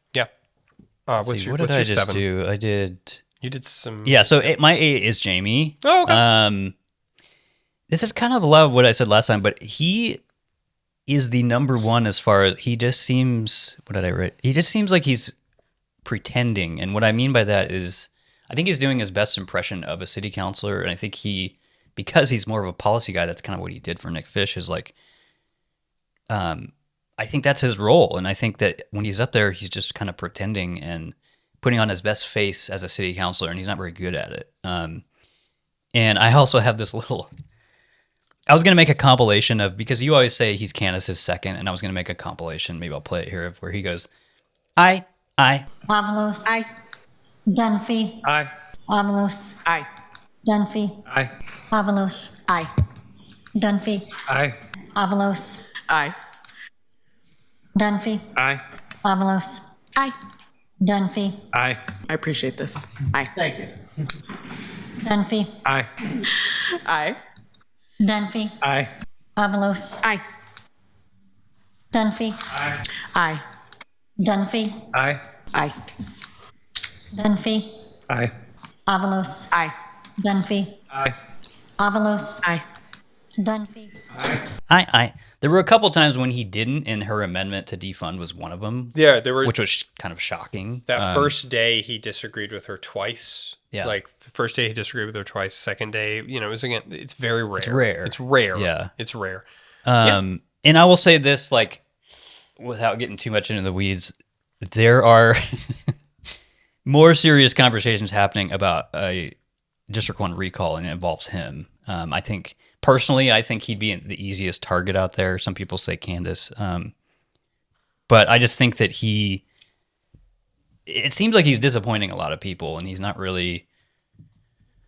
yeah. Uh, what's See, your, what what's did I your just seven? do? I did. You did some. Yeah. So it, my eight is Jamie. Oh, okay. Um, this is kind of a lot of what I said last time, but he is the number one as far as he just seems. What did I write? He just seems like he's pretending, and what I mean by that is, I think he's doing his best impression of a city councilor, and I think he, because he's more of a policy guy, that's kind of what he did for Nick Fish is like, um, I think that's his role, and I think that when he's up there, he's just kind of pretending and putting on his best face as a city councilor, and he's not very good at it. Um, and I also have this little. I was gonna make a compilation of because you always say he's Candace's second, and I was gonna make a compilation. Maybe I'll play it here of where he goes, I, I, Wabalus. Aye. Dunphy. Aye. Wabalus. Aye. Dunphy. Aye. Wabalus. Aye. Dunphy. Aye. Wabalus. Aye. Dunphy. Aye. Wabalus. Aye. Dunphy. Aye. I appreciate this. Aye. Thank you. Dunphy. Aye. Aye. Dunphy. Aye. Wabalus. Aye. Dunphy. Aye. Aye. Dunphy. Aye. Aye. Dunphy. Aye. Wabalus. Aye. Dunphy. Aye. Wabalus. Aye. Dunphy. I, I. There were a couple times when he didn't, and her amendment to defund was one of them, Yeah, there were which was sh- kind of shocking. that Um, first day he disagreed with her twice. Yeah. Like f- first day he disagreed with her twice. Second day, you know, it was again. It's very rare. It's rare. It's rare. Yeah. It's rare. Um, and I will say this, like, without getting too much into the weeds, there are more serious conversations happening about a District One recall, and it involves him. Um, I think personally, I think he'd be the easiest target out there. Some people say Candace, um, but I just think that he. It seems like he's disappointing a lot of people, and he's not really.